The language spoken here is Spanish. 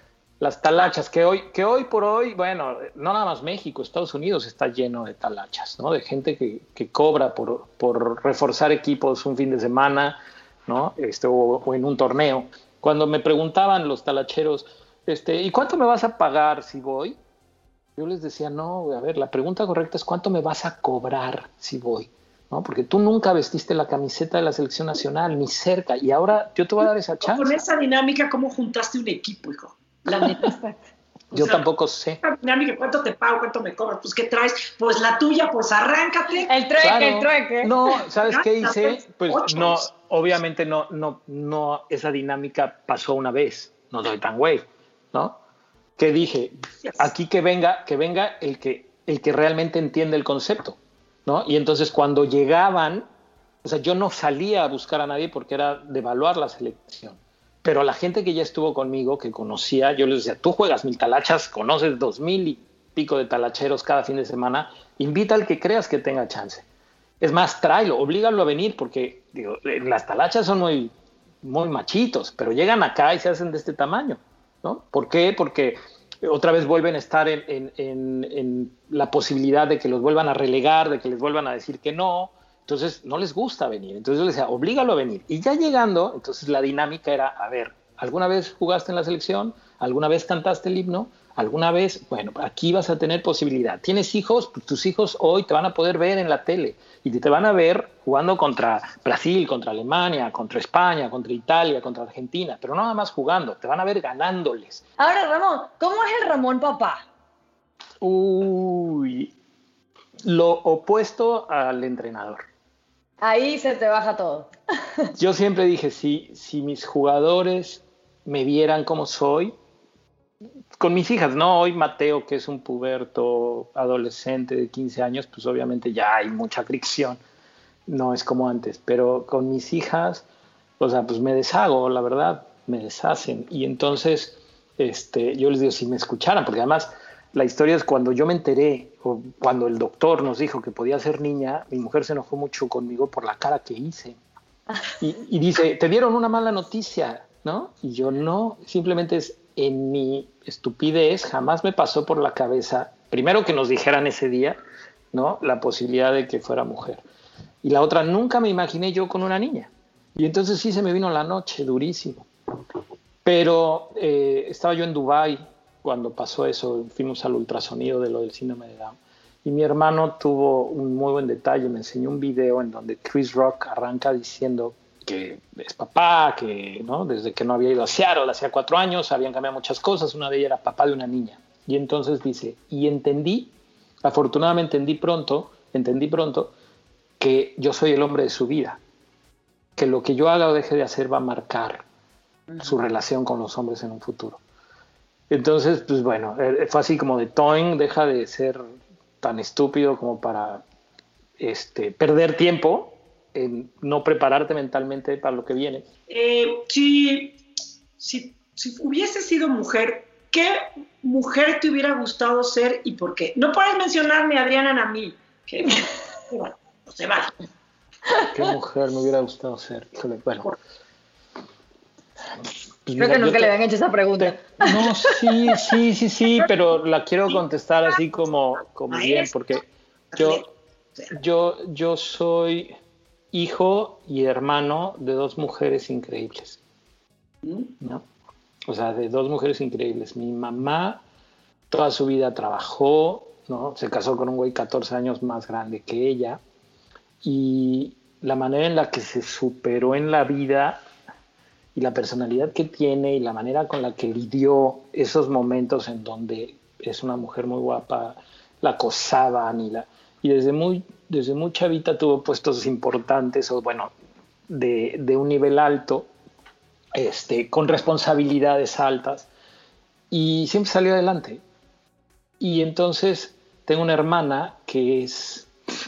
las talachas, que hoy, que hoy por hoy, bueno, no nada más México, Estados Unidos está lleno de talachas, ¿no? De gente que, que cobra por, por, reforzar equipos un fin de semana, ¿no? Este, o, en un torneo. Cuando me preguntaban los talacheros, este, ¿y cuánto me vas a pagar si voy? Yo les decía, no, a ver, la pregunta correcta es ¿cuánto me vas a cobrar si voy? ¿no? Porque tú nunca vestiste la camiseta de la selección nacional, ni cerca, y ahora yo te voy a dar esa chance. Con esa dinámica, ¿cómo juntaste un equipo, hijo? La neta. Yo tampoco sé. ¿Cuánto te pago? ¿Cuánto me cobras? Pues, ¿qué traes? Pues la tuya, pues arráncate. El trueque, el trueque. No, ¿sabes qué hice? Pues no, obviamente no, no, no, esa dinámica pasó una vez. No soy tan güey, ¿no? Que dije, aquí que venga, que venga el que, el que realmente entiende el concepto, ¿no? Y entonces cuando llegaban, o sea, yo no salía a buscar a nadie porque era de evaluar la selección pero la gente que ya estuvo conmigo, que conocía, yo les decía, tú juegas mil talachas, conoces dos mil y pico de talacheros cada fin de semana, invita al que creas que tenga chance. Es más, tráelo, oblígalo a venir, porque digo, las talachas son muy, muy machitos, pero llegan acá y se hacen de este tamaño, ¿no? ¿Por qué? Porque otra vez vuelven a estar en, la posibilidad de que los vuelvan a relegar, de que les vuelvan a decir que no, entonces no les gusta venir. Entonces yo les decía, oblígalo a venir. Y ya llegando, entonces la dinámica era, a ver, ¿alguna vez jugaste en la selección? ¿Alguna vez cantaste el himno? ¿Alguna vez? Bueno, aquí vas a tener posibilidad. ¿Tienes hijos? Pues tus hijos hoy te van a poder ver en la tele y te van a ver jugando contra Brasil, contra Alemania, contra España, contra Italia, contra Argentina, pero no nada más jugando, te van a ver ganándoles. Ahora, Ramón, ¿cómo es el Ramón papá? Uy, lo opuesto al entrenador. Ahí se te baja todo. Yo siempre dije, si, si mis jugadores me vieran como soy, con mis hijas, ¿no? Hoy Mateo, que es un puberto adolescente de 15 años, pues obviamente ya hay mucha fricción, no es como antes, pero con mis hijas, o sea, pues me deshago, la verdad, me deshacen. Y entonces, este, yo les digo, si me escucharan, porque además la historia es cuando yo me enteré, o cuando el doctor nos dijo que podía ser niña, mi mujer se enojó mucho conmigo por la cara que hice. Y, dice, te dieron una mala noticia, ¿no? Y yo no, simplemente es en mi estupidez, jamás me pasó por la cabeza, primero que nos dijeran ese día, ¿no? La posibilidad de que fuera mujer. Y la otra, nunca me imaginé yo con una niña. Y entonces sí se me vino la noche, durísimo. Pero eh, estaba yo en Dubái cuando pasó eso, fuimos al ultrasonido de lo del síndrome de Down. Y mi hermano tuvo un muy buen detalle, me enseñó un video en donde Chris Rock arranca diciendo que es papá, que ¿no? desde que no había ido a Seattle, hacía cuatro años, habían cambiado muchas cosas, una de ellas era papá de una niña. Y entonces dice, y entendí, afortunadamente entendí pronto, entendí pronto que yo soy el hombre de su vida, que lo que yo haga o deje de hacer va a marcar su relación con los hombres en un futuro. Entonces, pues bueno, eh, fue así como de Toing, deja de ser tan estúpido como para este, perder tiempo en no prepararte mentalmente para lo que viene. Eh, si, si, hubiese sido mujer, ¿qué mujer te hubiera gustado ser y por qué? No puedes mencionarme a Adriana a mí, que bueno, no se vale. ¿Qué mujer me hubiera gustado ser? Híjole, bueno. Pues Creo que nunca le habían hecho esa pregunta. No, sí, sí, sí, sí, pero la quiero contestar así como, como bien, porque yo, yo, yo soy hijo y hermano de dos mujeres increíbles. ¿no? O sea, de dos mujeres increíbles. Mi mamá toda su vida trabajó, ¿no? Se casó con un güey 14 años más grande que ella. Y, la manera en la que se superó en la vida y la personalidad que tiene y la manera con la que lidió esos momentos en donde es una mujer muy guapa, la acosaban y la y desde muy desde muy chavita tuvo puestos importantes o bueno de, de un nivel alto este con responsabilidades altas y siempre salió adelante y entonces tengo una hermana que es